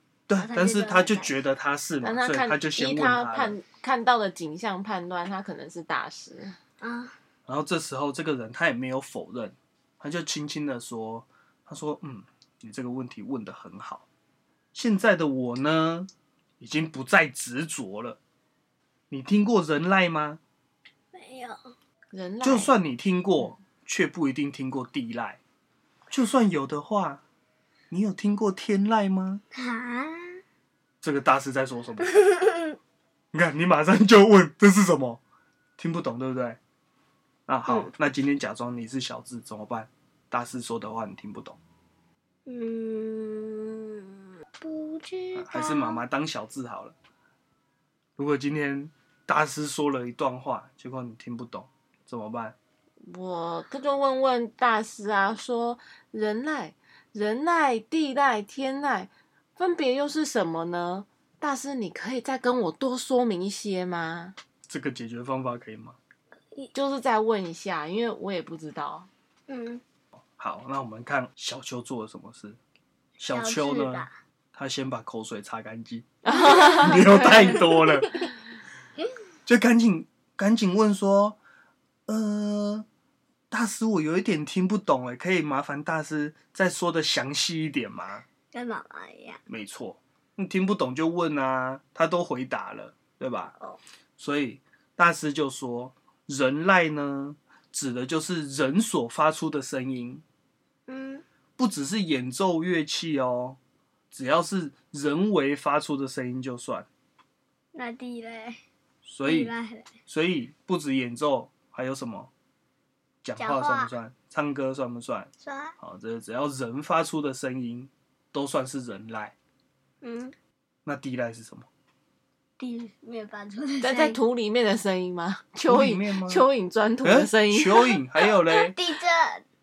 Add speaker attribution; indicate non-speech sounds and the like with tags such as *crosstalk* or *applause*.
Speaker 1: 对
Speaker 2: 他，就
Speaker 1: 但是
Speaker 2: 觉得
Speaker 1: 他就觉得他是嘛
Speaker 3: 但，他
Speaker 1: 所以
Speaker 3: 看
Speaker 1: 他就先
Speaker 3: 依
Speaker 1: 问
Speaker 3: 他
Speaker 1: 了
Speaker 3: 判看到的景象判断，他可能是大师。
Speaker 2: 啊，
Speaker 1: 然后这时候这个人他也没有否认，他就轻轻的说：“他说，嗯，你这个问题问得很好。现在的我呢，已经不再执着了。你听过人赖吗？
Speaker 2: 没有，啊
Speaker 3: 人来
Speaker 1: 就算你听过，却不一定听过地赖。就算有的话，你有听过天籁吗？
Speaker 2: 啊，
Speaker 1: 这个大师在说什么？ *laughs* 你看，你马上就问这是什么，听不懂对不对？啊，好，
Speaker 3: 嗯
Speaker 1: 那今天假装你是小智怎么办？大师说的话你听不懂，
Speaker 2: 嗯，不知
Speaker 1: 啊
Speaker 2: 道。
Speaker 1: 还是妈妈当小智好了。如果今天大师说了一段话，结果你听不懂，怎么办？
Speaker 3: 我他就问问大师啊，说人赖、人赖、地赖、天赖，分别又是什么呢？大师，你可以再跟我多说明一些吗？
Speaker 1: 这个解决方法可以吗？
Speaker 3: 就是再问一下，因为我也不知道。
Speaker 2: 嗯，
Speaker 1: 好，那我们看小秋做了什么事。小
Speaker 2: 小智
Speaker 1: 秋呢
Speaker 2: 吧，
Speaker 1: 他先把口水擦
Speaker 2: *laughs*
Speaker 1: 干净，流太多了，
Speaker 2: 嗯
Speaker 1: 就赶紧赶紧问说，呃，大师，我有一点听不懂哎，可以麻烦大师再说的详细一点吗？
Speaker 2: 跟妈妈一样。
Speaker 1: 没错，你听不懂就问啊，他都回答了，对吧？
Speaker 2: 哦
Speaker 1: 所以大师就说，人籁呢，指的就是人所发出的声音，
Speaker 2: 嗯
Speaker 1: 不只是演奏乐器哦，只要是人为发出的声音就算。，
Speaker 2: 那地嘞？
Speaker 1: 所
Speaker 2: 地
Speaker 1: 以，
Speaker 2: 赖嘞
Speaker 1: 所以不止演奏，还有什么？讲
Speaker 2: 讲
Speaker 1: 话
Speaker 2: 话
Speaker 1: 算不算？唱歌算不算？
Speaker 2: 说，
Speaker 1: 好，这只要人发出的声音都算是人籁。
Speaker 2: 嗯，
Speaker 1: 那地籁是什么？
Speaker 2: 地面发出的声音
Speaker 3: 在在土里面的声音吗？
Speaker 1: 土
Speaker 3: 蚯
Speaker 1: 里面吗
Speaker 3: 蚓蚯蚓钻土的声音，
Speaker 1: 诶蚯蚓，还有
Speaker 3: *laughs*
Speaker 1: 嘞，
Speaker 2: 地震、